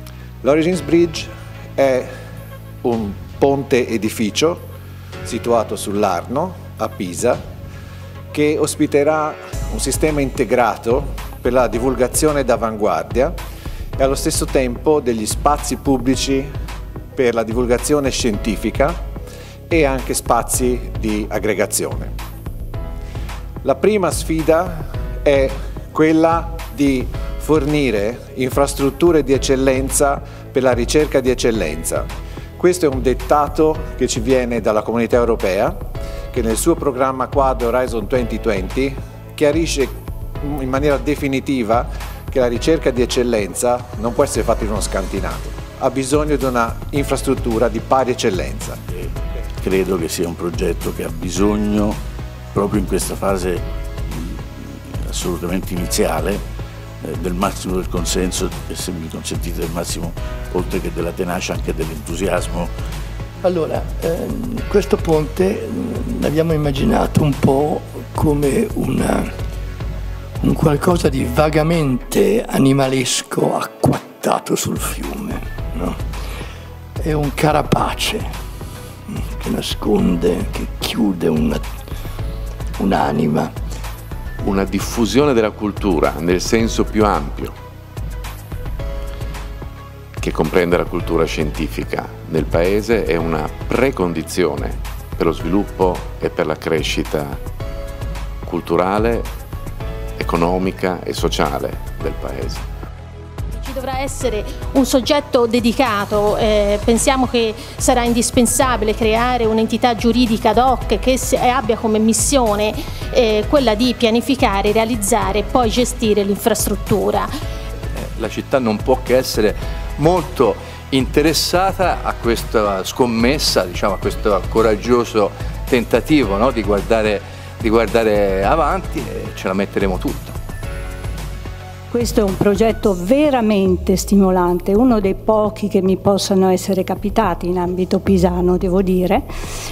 L'Origins Bridge è un ponte edificio situato sull'Arno a Pisa che ospiterà un sistema integrato per la divulgazione d'avanguardia e allo stesso tempo degli spazi pubblici per la divulgazione scientifica e anche spazi di aggregazione. La prima sfida è quella di fornire infrastrutture di eccellenza per la ricerca di eccellenza. Questo è un dettato che ci viene dalla comunità europea che nel suo programma quadro Horizon 2020 chiarisce in maniera definitiva che la ricerca di eccellenza non può essere fatta in uno scantinato, ha bisogno di una infrastruttura di pari eccellenza. Credo che sia un progetto che ha bisogno, proprio in questa fase assolutamente iniziale, del massimo del consenso e se mi consentite del massimo, oltre che della tenacia, anche dell'entusiasmo. Allora, ehm, questo ponte mm, l'abbiamo immaginato un po' come una, un qualcosa di vagamente animalesco acquattato sul fiume. No? È un carapace mm, che nasconde, che chiude un'anima una diffusione della cultura nel senso più ampio, che comprende la cultura scientifica nel Paese, è una precondizione per lo sviluppo e per la crescita culturale, economica e sociale del Paese dovrà essere un soggetto dedicato, eh, pensiamo che sarà indispensabile creare un'entità giuridica ad hoc che abbia come missione eh, quella di pianificare, realizzare e poi gestire l'infrastruttura. Eh, la città non può che essere molto interessata a questa scommessa, diciamo, a questo coraggioso tentativo no? di, guardare, di guardare avanti e ce la metteremo tutta. Questo è un progetto veramente stimolante, uno dei pochi che mi possano essere capitati in ambito pisano, devo dire,